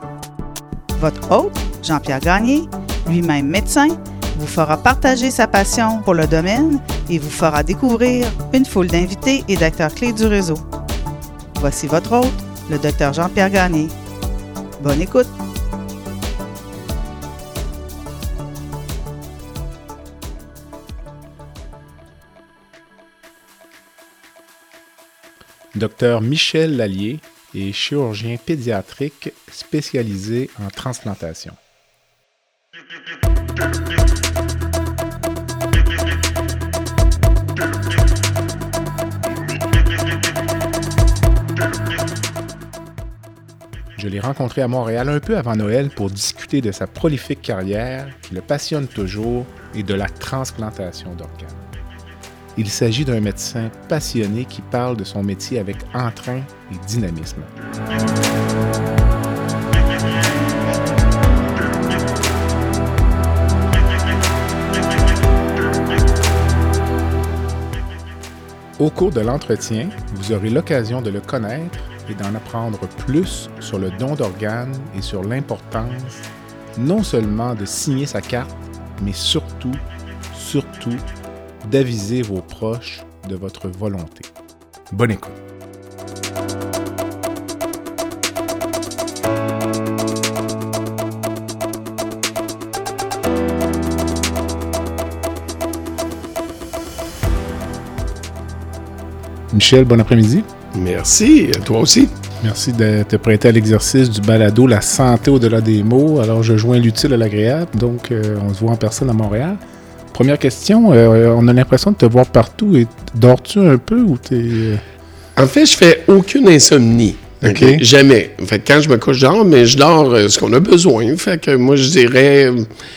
Votre hôte, Jean-Pierre Gagné, lui-même médecin, vous fera partager sa passion pour le domaine et vous fera découvrir une foule d'invités et d'acteurs clés du réseau. Voici votre hôte, le docteur Jean-Pierre Gagné. Bonne écoute! Docteur Michel Lallier est chirurgien pédiatrique spécialisé en transplantation. Je l'ai rencontré à Montréal un peu avant Noël pour discuter de sa prolifique carrière qui le passionne toujours et de la transplantation d'organes. Il s'agit d'un médecin passionné qui parle de son métier avec entrain et dynamisme. Au cours de l'entretien, vous aurez l'occasion de le connaître et d'en apprendre plus sur le don d'organes et sur l'importance non seulement de signer sa carte, mais surtout, surtout, d'aviser vos proches de votre volonté. Bonne écoute. Michel, bon après-midi. Merci, toi aussi. Merci de te prêter à l'exercice du balado La santé au-delà des mots. Alors, je joins l'utile à l'agréable, donc euh, on se voit en personne à Montréal. Première question, euh, on a l'impression de te voir partout. Et dors-tu un peu ou t'es... Euh? En fait, je fais aucune insomnie. OK? Jamais. En fait, quand je me couche, je dors, mais je dors ce qu'on a besoin. Fait que moi, je dirais...